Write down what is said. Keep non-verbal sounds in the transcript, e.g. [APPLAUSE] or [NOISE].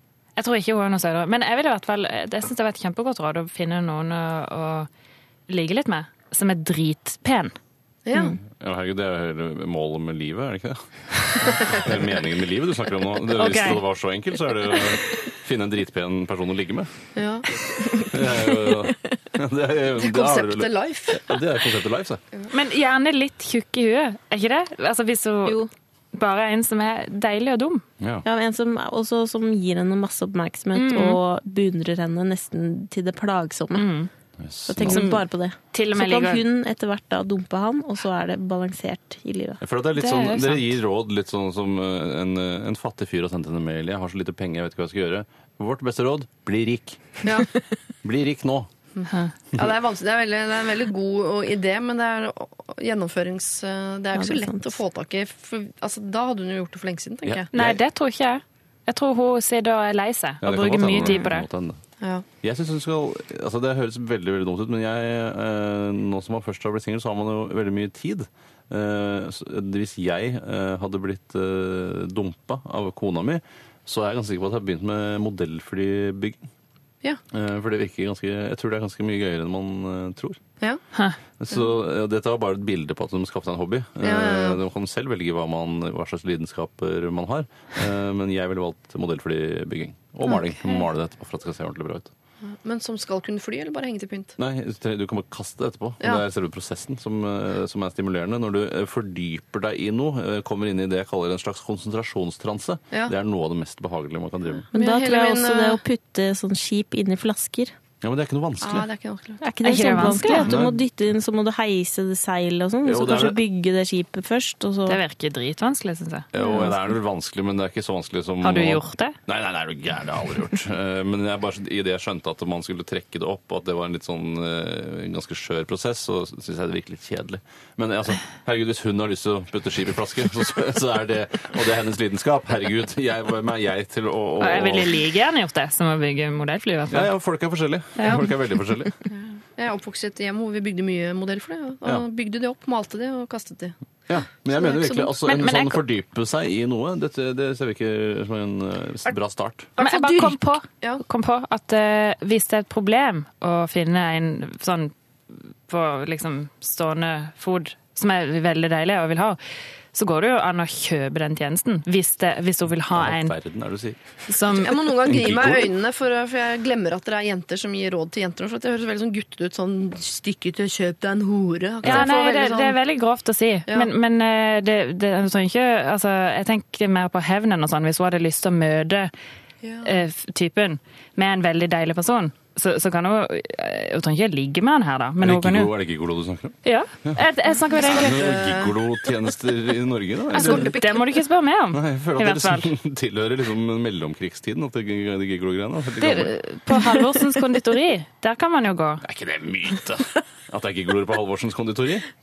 Jeg tror ikke hun er noe søtere. Men jeg vil i hvert fall, jeg synes det var et kjempegodt råd å finne noen å, å ligge litt med, som er dritpen. ja. Ja, herregud, det er jo hele målet med livet, er det ikke det? Det er meningen med livet du snakker om nå. Det, Ok. Hvis det var så enkelt, så er det jo å finne en dritpen person å ligge med. ja. Det er [LAUGHS] jo det er, jo- det har du- Konseptet life. Ja, Det er konseptet life, det. Men gjerne litt tjukk i huet, er ikke det? Altså hvis hun Jo. bare er en som er deilig og dum. Ja. Ja, men en som, også, som gir henne masse oppmerksomhet og beundrer henne nesten til det plagsomme. Så tenk Som bare på det. til og med så kan ligger- hun etter hvert da dumpe han, og så er det balansert i livet. Jeg føler at det er litt Det er sånn, jo Dere sant. gir råd litt sånn som eh, en, eh, en fattig fyr har sendt en mail. 'Jeg har så lite penger, jeg vet ikke hva jeg skal gjøre'. Vårt beste råd bli rik. [LAUGHS] Ja. Bli rik nå. Ja, det er vanskelig. Det er, veldig, det er en veldig god og- idé, men det er å- gjennomførings... eh, Det er jo ikke Ja, så det er lett å få tak i. For, altså, da hadde hun jo gjort det for lenge siden, tenker Ja. jeg. Nei, Jeg- det tror ikke jeg. Jeg tror hun sitter og er lei seg Ja, og det kan bruker godt mye hende. tid på det. Godt hende. Ja. Jeg synes hun skal, altså Det høres veldig veldig dumt ut, men jeg, eh, nå som man først har blitt singel, så har man jo veldig mye tid. Eh, så hvis jeg eh, hadde blitt eh, dumpa av kona mi, så er jeg ganske sikker på at jeg har begynt med modellflybygging. Ja. Eh, for det virker ganske, jeg tror det er ganske mye gøyere enn man eh, tror. Ja. Så eh, dette var bare et bilde på at de skaffet seg en hobby. Eh, ja, ja. De kan selv velge hva, man, hva slags lidenskaper man har, eh, men jeg ville valgt modellflybygging. Og maling. Male det etterpå for at det skal se ordentlig bra ut. Men som skal kunne fly, eller bare henge til pynt? Nei, du kan bare kaste det etterpå. Ja. Det er selve prosessen som, eh, som er stimulerende. Når du eh, fordyper deg i noe, eh, kommer inn i det jeg kaller en slags konsentrasjonstranse, Ja. det er noe av det mest behagelige man kan drive med. Men Men da hele tror jeg min, også det eh, å putte sånn skip inni flasker Mm. Ja, Men det er ikke noe Ja, Ah, vanskelig. det er ikke vanskelig. Er ikke Er det ikke det kjempevanskelig? vanskelig? At du må Nei. dytte inn, så må du heise det seil og sånn, Jo, så det er kanskje det. bygge det skipet først, og så Det virker dritvanskelig, syns jeg. Jo, det er vel vanskelig, men det er ikke så vanskelig som Har du gjort det? Nei, nei, nei, det er du gæren, det har jeg aldri [LAUGHS] gjort. Eh, Men jeg bare, i det jeg skjønte at man skulle trekke det opp, og at det var en litt sånn eh, en ganske skjør prosess, så syns jeg det virker litt kjedelig. Men altså, herregud, hvis hun har lyst til å putte skip i flaske, så, så er det Og det er hennes lidenskap. Herregud, jeg, hvem er jeg til å, å, Og jeg ville å like gjerne gjort det, som å bygge modellfly. i hvert ja, fall. ja, folk er forskjellige. Folk er veldig forskjellige. Jeg er oppvokst i et hjem hvor vi bygde mye modellfly. Og Ja. bygde de opp, malte de og kastet de. Ja. Men Så det jeg er mener ikke så virkelig dumt. altså, Men- en men jeg sånn kan- fordype seg i noe, det, det ser vi ikke som en eh, bra start. Men jeg Altså, bare kom på, Ja. kom på at eh, hvis det er et problem å finne en sånn på liksom stående fot som er veldig deilig og vil ha, så går det jo an å kjøpe den tjenesten hvis, det, hvis hun vil ha Hva i en verden er det du sier? som Jeg må noen ganger gni Ikke meg i god. øynene, for, for jeg glemmer at dere er jenter som gir råd til jenter. For at det høres veldig sånn guttete ut. Sånn 'stykke til å kjøpe deg en hore'. Akkurat Ja, jeg får nei, det, veldig det er sånn- veldig grovt å si. Men, men eh, det, det, jeg, tror ikke, altså, jeg tenker mer på hevnen og sånn. Hvis hun hadde lyst til å møte eh, f- typen med en veldig deilig person, så, så kan hun eh, Hun trenger ikke ligge med han her, da. Men Er det hun kan jo gigolo- er det gigolo du snakker om? ja. jeg, jeg snakker med Er deg. det noen gigolotjenester i Norge, da? Jeg skulle- Det må du ikke spørre meg om. Nei, Altså, jeg I føler hvert at fall. det liksom tilhører liksom mellomkrigstiden, at det det gigolo-greiene. at det Det, gammel. på Halvorsens konditori, der kan man jo gå. Er ikke det en myte? At det er gigoloer på Halvorsens konditori?